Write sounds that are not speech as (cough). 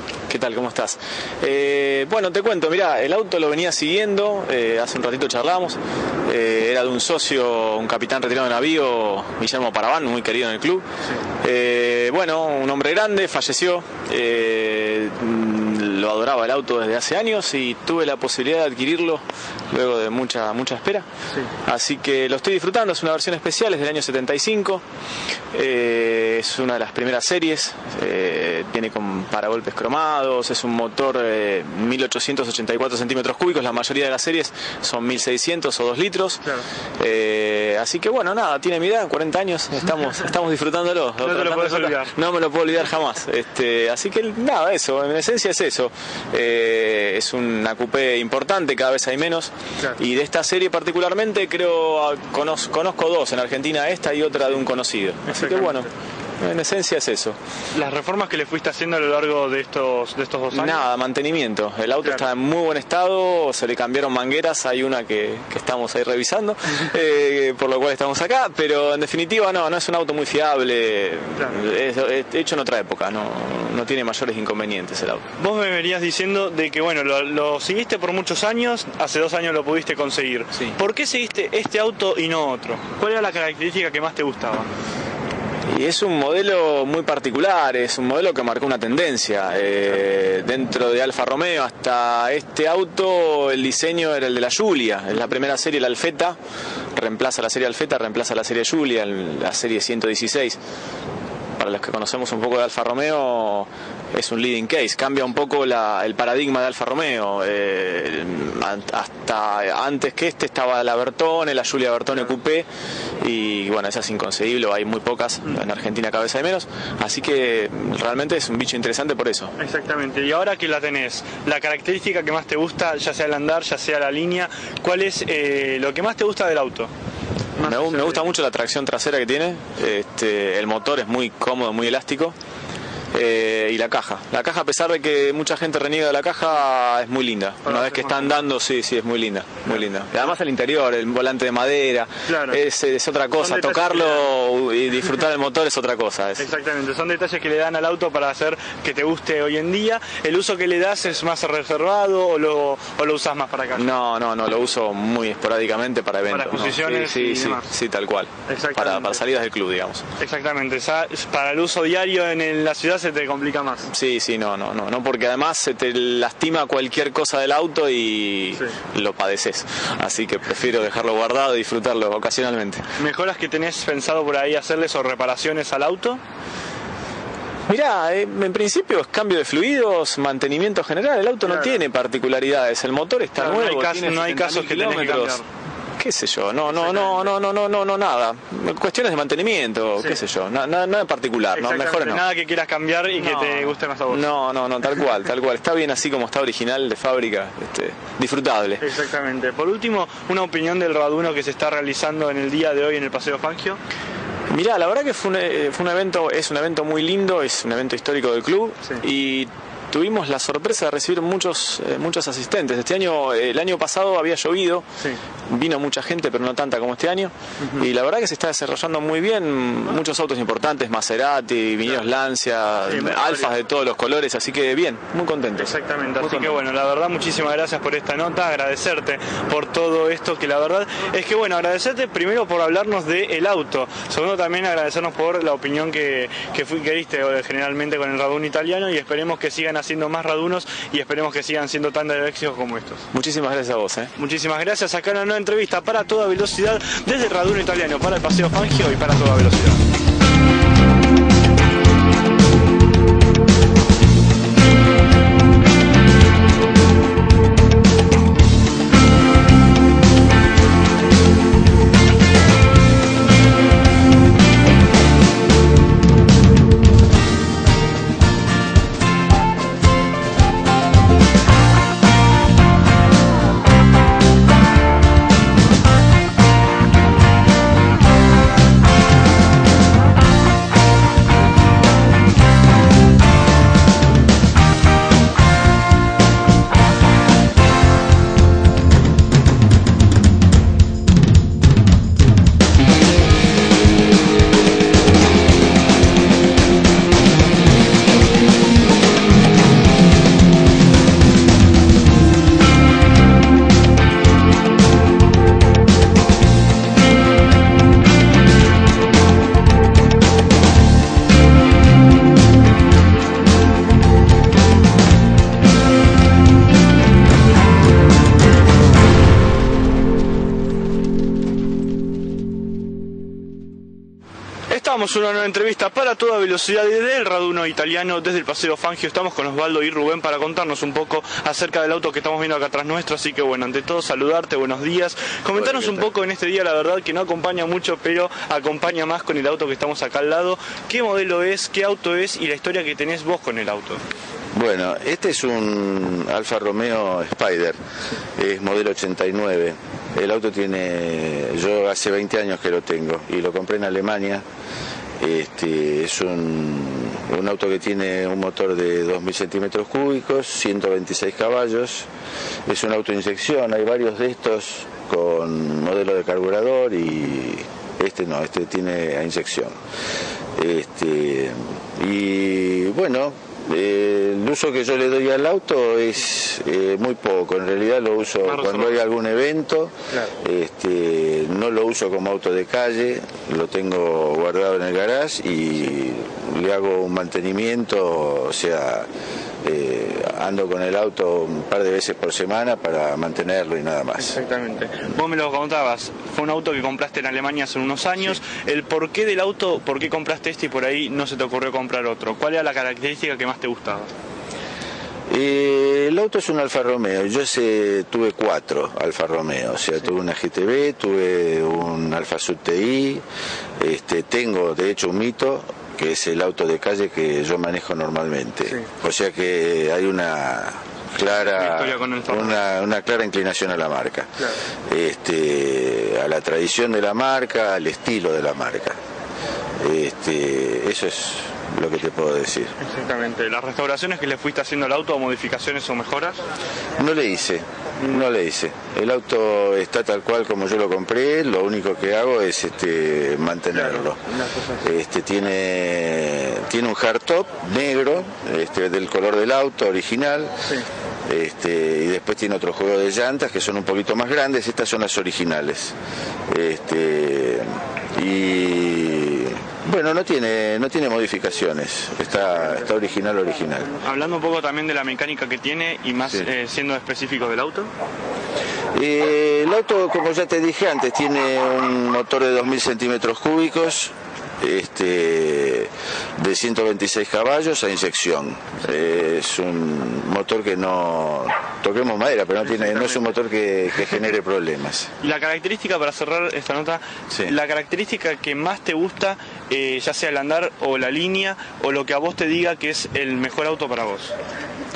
¿Qué tal? ¿Cómo estás? Eh, bueno, te cuento, mira, el auto lo venía siguiendo, eh, hace un ratito charlamos, eh, era de un socio, un capitán retirado de navío, Guillermo Parabán, muy querido en el club. bueno, un hombre grande, falleció, lo adoraba el auto desde hace años y tuve la posibilidad de adquirirlo luego de mucha, mucha espera. Así que lo estoy disfrutando, es una versión especial, es del año 75, es una de las primeras series, tiene con paragolpes cromados, es un motor 1884 eh, centímetros cúbicos, la mayoría de las series son 1600 o 2 litros. Eh, así que bueno, nada, tiene mi edad, 40 años, estamos, (laughs) estamos disfrutándolo. No te lo puedes olvidar. No me lo puedo olvidar jamás. Este, así que nada, eso, en esencia es eso. Eh, es una coupé importante, cada vez hay menos. Y de esta serie particularmente creo, conozco, conozco dos en Argentina, esta y otra de un conocido. Así que bueno. En esencia es eso. ¿Las reformas que le fuiste haciendo a lo largo de estos, de estos dos años? Nada, mantenimiento. El auto está en muy buen estado, se le cambiaron mangueras, hay una que, estamos ahí revisando, (laughs) eh, por lo cual estamos acá, pero en definitiva no, no es un auto muy fiable, es, hecho en otra época, no, no tiene mayores inconvenientes el auto. Vos me venías diciendo de que bueno, lo, lo seguiste por muchos años, hace dos años lo pudiste conseguir. Sí. ¿Por qué seguiste este auto y no otro? ¿Cuál era la característica que más te gustaba? Y es un modelo muy particular, es un modelo que marcó una tendencia. Eh, dentro de Alfa Romeo. Hasta este auto el diseño era el de la Giulia, es la primera serie, la Alfeta, reemplaza la serie Alfeta, reemplaza la serie Giulia, la serie 116 para los que conocemos un poco de Alfa Romeo, es un leading case, cambia un poco el paradigma de Alfa Romeo. Eh, hasta antes que este estaba la Bertone, la Giulia Bertone Coupé, y bueno, esa es inconcebible, hay muy pocas, en Argentina vez hay menos, así que realmente es un bicho interesante por eso. Exactamente, y ahora que la tenés, la característica que más te gusta, ya sea el andar, ya sea la línea, ¿cuál es eh, lo que más te gusta del auto? Me, gusta mucho la tracción trasera que tiene, este, el motor es muy cómodo, muy elástico. Eh, y la caja. La caja, a pesar de que mucha gente reniega de la caja, es muy linda. Una vez que está andando, sí, sí, es muy linda, muy linda. Y además el interior, el volante de madera, es, otra cosa. Tocarlo y disfrutar del motor es otra cosa. Exactamente, son detalles que le dan al auto para hacer que te guste hoy en día. ¿El uso que le das es más reservado o lo, o lo usas más para acá? No, no, no, lo uso muy esporádicamente para eventos. Para exposiciones. Sí, sí, sí, tal cual. Para, para salidas del club, digamos. Exactamente, para el uso diario en la ciudad se te complica más. Sí, sí, no, no, no, no, porque además se te lastima cualquier cosa del auto y lo padeces. Así que prefiero dejarlo guardado y disfrutarlo ocasionalmente. ¿Mejoras que tenés pensado por ahí hacerles o reparaciones al auto? Mirá, eh, en principio es cambio de fluidos, mantenimiento general. El auto no tiene particularidades, el motor está nuevo. No hay, casos que tenés que cambiar qué sé yo, no, no, no, no, no, no, no, no, nada. Cuestiones de mantenimiento, qué sé yo, nada, nada particular, no, mejor no. Nada que quieras cambiar y que te guste más a vos. No, no, no, tal cual, tal cual. Está bien así como está original de fábrica, este, disfrutable. Exactamente. Por último, una opinión del Raduno que se está realizando en el día de hoy en el Paseo Fangio. Mirá, la verdad que fue un, eh, fue un evento, es un evento muy lindo, es un evento histórico del club y tuvimos la sorpresa de recibir muchos, eh, muchos asistentes. Este año, el año pasado había llovido, vino mucha gente, pero no tanta como este año. Y la verdad que se está desarrollando muy bien, muchos autos importantes, Maserati, vinieros Lancia, alfas de todos los colores, así que bien, muy contento. Exactamente, así que bueno, la verdad muchísimas gracias por esta nota, agradecerte por todo esto, que la verdad es que bueno, agradecerte primero por hablarnos del el auto, segundo también agradecernos por la opinión que, que, fui, que diste eh, generalmente con el Radun italiano y esperemos que sigan haciendo más Radunos y esperemos que sigan siendo tan de éxitos como estos. Muchísimas gracias a vos. ¿eh? Muchísimas gracias, acá en la nueva entrevista para toda velocidad desde Raduno Italiano para el Paseo Fangio y para toda velocidad. Una nueva entrevista para toda velocidad desde el Raduno italiano, desde el Paseo Fangio. Estamos con Osvaldo y Rubén para contarnos un poco acerca del auto que estamos viendo acá atrás nuestro. Así que bueno, ante todo saludarte, buenos días. Comentarnos un poco en este día, la verdad que no acompaña mucho, pero acompaña más con el auto que estamos acá al lado. ¿Qué modelo es, qué auto es y la historia que tenés vos con el auto? Bueno, este es un Alfa Romeo Spider, es modelo 89. El auto tiene, yo hace 20 años que lo tengo y lo compré en Alemania. Este, es un, un auto que tiene un motor de 2.000 centímetros cúbicos, 126 caballos. Es un auto de inyección, hay varios de estos con modelo de carburador y este no, este tiene a inyección. Este, y bueno, eh, el uso que yo le doy al auto es eh, muy poco, en realidad lo uso cuando hay algún evento, este, no lo uso como auto de calle, lo tengo guardado en el garage y le hago un mantenimiento, o sea, eh, ando con el auto un par de veces por semana para mantenerlo y nada más. Exactamente. Vos me lo contabas, fue un auto que compraste en Alemania hace unos años. El porqué del auto, por qué compraste este y por ahí no se te ocurrió comprar otro. ¿Cuál era la característica que más te gustaba? Eh, el auto es un Alfa Romeo, yo sé, tuve cuatro Alfa Romeo, o sea, tuve una GTB, tuve un Alfa Sub TI, este, tengo de hecho un mito, que es el auto de calle que yo manejo normalmente. O sea que hay una clara una, una, clara inclinación a la marca este, a la tradición de la marca al estilo de la marca este, eso es lo que te puedo decir. Exactamente. ¿Las restauraciones que le fuiste haciendo al auto, modificaciones o mejoras? No le hice, no le hice. El auto está tal cual como yo lo compré, lo único que hago es este, mantenerlo. este, tiene, tiene un hardtop negro, este, del color del auto original. Este, y después tiene otro juego de llantas que son un poquito más grandes, estas son las originales. Este, y bueno, no tiene, no tiene modificaciones, está, está original, original. Hablando un poco también de la mecánica que tiene y más eh, siendo específico del auto. Eh, el auto, como ya te dije antes, tiene un motor de 2.000 centímetros cúbicos, este, de 126 caballos a inyección. es un motor que no toquemos madera, pero no tiene, no es un motor que, genere problemas. La característica para cerrar esta nota, la característica que más te gusta, eh, ya sea el andar o la línea o lo que a vos te diga que es el mejor auto para vos.